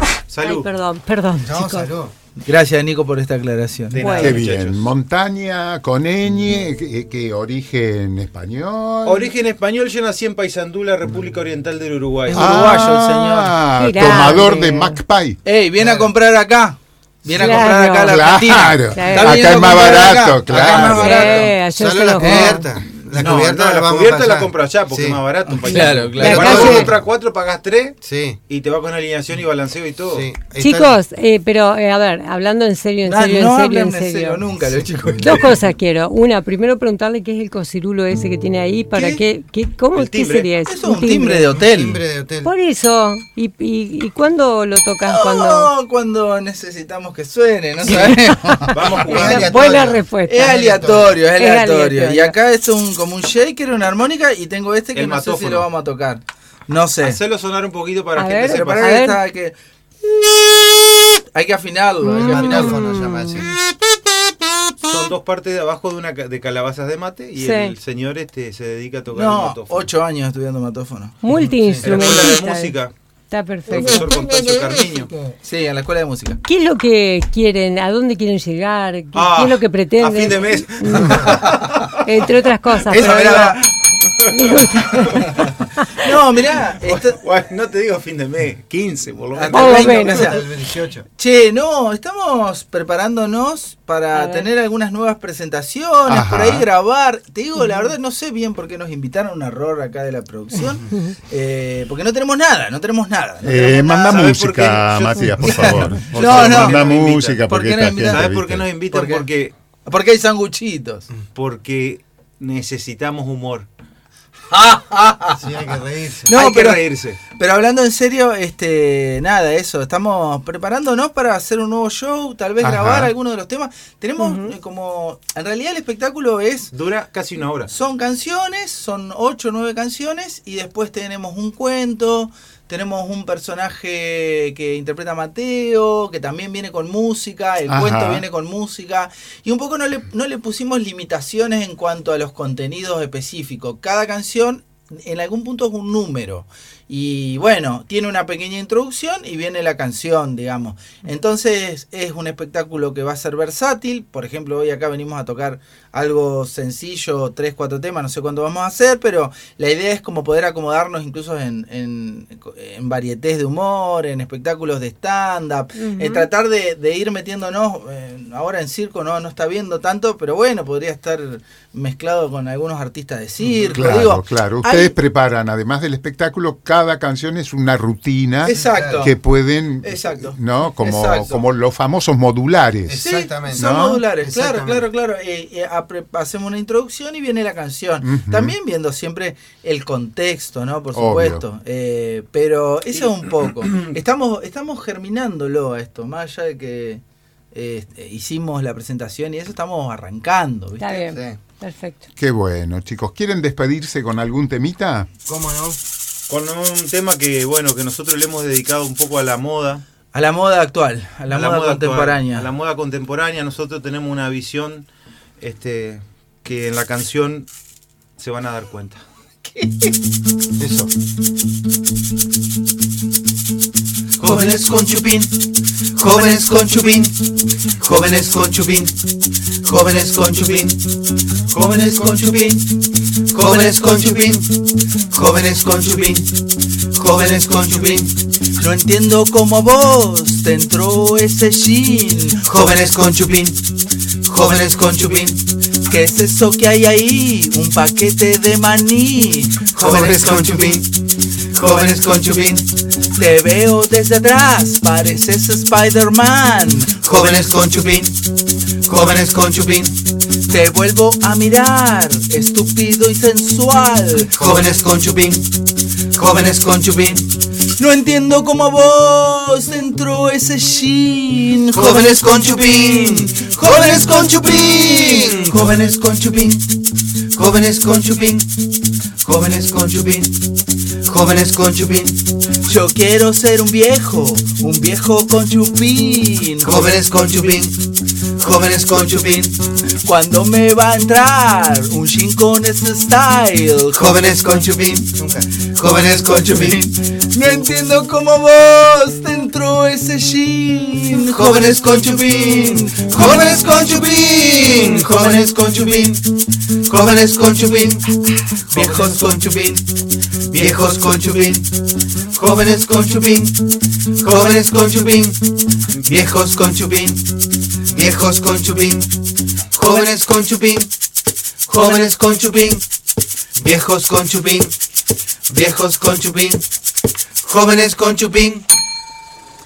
Salud. Ay, perdón, perdón, No, chicos. salud. eh, Gracias, Nico, por esta aclaración. De Bueno. nada, Qué muchachos. bien, montaña con ñ, que, que origen español. Origen español, yo nací en Paysandú, la República Oriental del Uruguay. Es Ah, Ah, uruguayo el señor. Qué Tomador de grande. McPie. Ey, viene a comprar acá. Viene Claro. a comprar acá a la Claro, Argentina. acá viniendo es a más comprar barato, Acá es claro. más Sí, barato. ayer Solo se la enojó. cubierta. La no, cubierta no, la la, vamos cubierta a la pasar. compras allá porque Sí. es más barato. un pañal. Claro, claro. Te La vas a calle- comprar cuatro, pagás tres Sí. y te va con alineación y balanceo y todo. sí. Ahí está. Chicos, eh, pero eh, a ver, hablando en serio, en No, serio, Ah, no en serio, hablen en en serio. serio nunca, los chicos. Dos cosas quiero. Una, primero preguntarle qué es el cocirulo ese que tiene ahí, para qué, qué, cómo, El qué timbre. sería Eso eso. es un timbre de Timbre hotel. de hotel. Por eso. ¿Y, y, y cuándo lo tocas? cuando No, cuando necesitamos que suene, no sabemos. Vamos Es jugando. aleatorio. Buena respuesta. Es aleatorio, es Es aleatorio. aleatorio. Y acá es un como un shaker, una armónica y tengo este que El no sé matófono. si lo vamos a tocar. No sé. Hacelo sonar un poquito para A que ver. te Pero sepa. A para que ver. está que hay que afinarlo, Mm. hay que El afinarlo. matófono se llama así. Son dos partes de abajo de una ca- de calabazas de mate y Sí. el señor este se dedica a tocar el No, matófono. ocho años estudiando matófono. En la escuela de Multiinstrumentista. música, Está perfecto. profesor Constancio Carmiño. Sí, en la escuela de música. ¿Qué es lo que quieren? ¿A dónde quieren llegar? ¿Qué, Ah, qué es lo que pretenden? Mm. A fin de mes. Entre otras cosas. Eso, pero mirá. digo, No, mirá, está- Bueno, no te digo fin de mes, 15 por lo menos. hasta el Más o 20, menos. o sea, El 18. Che, no, estamos preparándonos A para ver. tener algunas nuevas presentaciones, Ajá. por ahí grabar. Te digo, la verdad, no sé bien por qué nos invitaron a un error acá de la producción, eh, porque no tenemos nada, no tenemos nada. no tenemos Eh, nada. manda ¿sabes por música, qué? Yo- Matías, por favor. No, Por favor, Manda no. ¿Por qué no música invitan? ¿Por porque qué no esta invitan? gente. ¿Sabes por viste. qué nos invitan? ¿Por qué? Porque, Porque hay sanguchitos. Mm. porque necesitamos humor. Sí, hay que reírse. No, Hay pero- que reírse. Pero hablando en serio, este, nada, eso, estamos preparándonos para hacer un nuevo show, tal vez Ajá. grabar alguno de los temas. Tenemos eh, como, en realidad el espectáculo es Dura casi una hora. Son canciones, son ocho o 9 canciones y después tenemos un cuento, tenemos un personaje que interpreta a Mateo, que también viene con música, el Ajá. cuento viene con música y un poco no le, no le pusimos limitaciones en cuanto a los contenidos específicos. Cada canción en algún punto es un número y bueno, tiene una pequeña introducción y viene la canción, digamos. Entonces es un espectáculo que va a ser versátil. Por ejemplo, hoy acá venimos a tocar algo sencillo, tres, cuatro temas, no sé cuánto vamos a hacer, pero la idea es como poder acomodarnos incluso en, en, en varietés de humor, en espectáculos de stand-up, eh, tratar de, de ir metiéndonos, eh, ahora en circo no, no está viendo tanto, pero bueno, podría estar mezclado con algunos artistas de circo. Claro, digo, claro. hay- Ustedes preparan, además del espectáculo, cada canción es una rutina Exacto. que pueden, Exacto. ¿no? Como, Exacto. como los famosos modulares. Sí, Exactamente. son ¿No? modulares, claro, claro, Exactamente. claro. Eh, eh, apre- hacemos una introducción y viene la canción. Ujú. También viendo siempre el contexto, ¿no? Por Obvio. supuesto. Eh, pero eso es un poco. Estamos, estamos germinándolo a esto, más allá de que eh, eh, hicimos la presentación y eso estamos arrancando, ¿viste? Está bien. Sí. Perfecto. Qué bueno, chicos. ¿Quieren despedirse con algún temita? ¿Cómo no? Con un tema que, bueno, que nosotros le hemos dedicado un poco a la moda. A la moda actual, a la, moda, actual, contemporánea. a la moda contemporánea, nosotros tenemos una visión este, que en la canción se van a dar cuenta. Eso. Jóvenes con chupín, Jóvenes con chupín, jóvenes con chupín, jóvenes con chupín, jóvenes con chupín, jóvenes con chupín, jóvenes con chupín, jóvenes con chupín, no entiendo cómo vos te entró ese jean. jóvenes con chupín, jóvenes con chupín, ¿Qué es eso que hay ahí? Un paquete de maní. jóvenes con chupín, jóvenes con chupín, Te veo desde atrás, pareces Spider-Man. jóvenes con chupín, jóvenes con chupín, Te vuelvo a mirar, estúpido y sensual. jóvenes con chupín, jóvenes con chupín, No entiendo cómo a vos entró ese jean. jóvenes con chupín, jóvenes con chupín, jóvenes con chupín, jóvenes con chupín, jóvenes con chupín, jóvenes con chupín, Yo quiero ser un viejo, un viejo con chupín. jóvenes con chupín, jóvenes con chupín, Cuando me va a entrar un jean con ese style. jóvenes con chupín, jóvenes con chupín, No entiendo cómo vos te entró ese jean. jóvenes con chupín, jóvenes con chupín, jóvenes con chupín, jóvenes con chupín, viejos con chupín, viejos con chupín, jóvenes con chupín, jóvenes con chupín, viejos con chupín, viejos con chupín, jóvenes con chupín, jóvenes con chupín, Viejos con chupín, viejos con chupín, jóvenes con chupín.